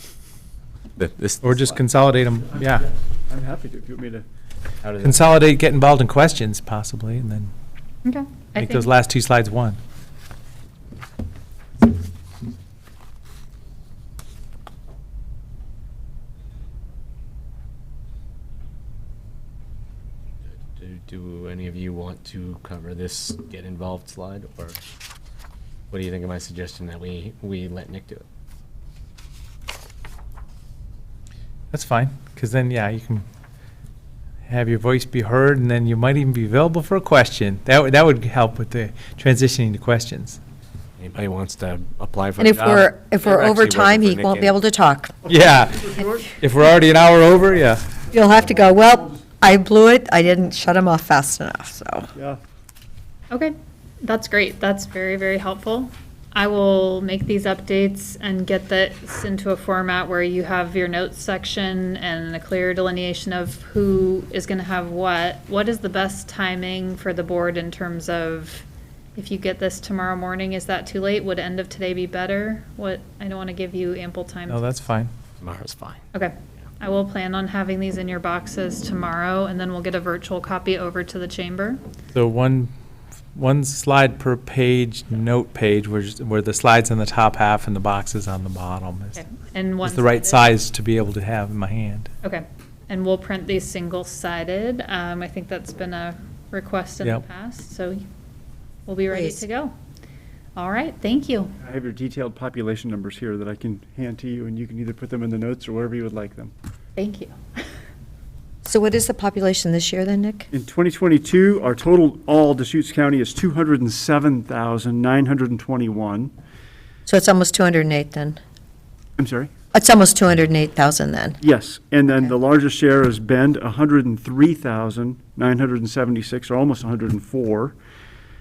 Th- this- Or just consolidate them, yeah. I'm happy to, if you want me to. How does it- Consolidate, get involved in questions possibly, and then Okay. I make those think- last two slides one. Do- Do any of you want to cover this get involved slide, or what do you think of my suggestion that we, we let Nick do it? That's fine, because then, yeah, you can have your voice be heard, and then you might even be available for a question. That would, that would help with the transitioning to questions. Anybody wants to apply for And a if job? we're, if we're actually over working time, for he Nick won't be Gaines. able to talk. Yeah. If we're already an hour over, yeah. You'll have to go, well, I blew it, I didn't shut him off fast enough, so. Yeah. Okay, that's great. That's very, very helpful. I will make these updates and get this into a format where you have your notes section and a clear delineation of who is gonna have what. What is the best timing for the board in terms of, if you get this tomorrow morning, is that too late? Would end of today be better? What, I don't wanna give you ample time. No, to- that's fine. Tomorrow's fine. Okay. I will plan on having these in your boxes tomorrow, and then we'll get a virtual copy over to the chamber. So one, one slide per page, note page, where, just- where the slide's on the top half and the box is on the bottom. is- Okay. And one. Is the right size to be able to have in my hand. Okay, and we'll print these single-sided. Um, I think that's been a request in the Yep. past, so we'll be ready Please. to go. All right, thank you. I have your detailed population numbers here that I can hand to you, and you can either put them in the notes or wherever you would like them. Thank you. So what is the population this year then, Nick? In 2022, our total all Deschutes County is 207,921. So it's almost 208 then. I'm sorry? It's almost 208,000 then. Yes, and then the Okay. largest share is Bend, hundred and three thousand, nine hundred and seventy-six, or almost hundred and four.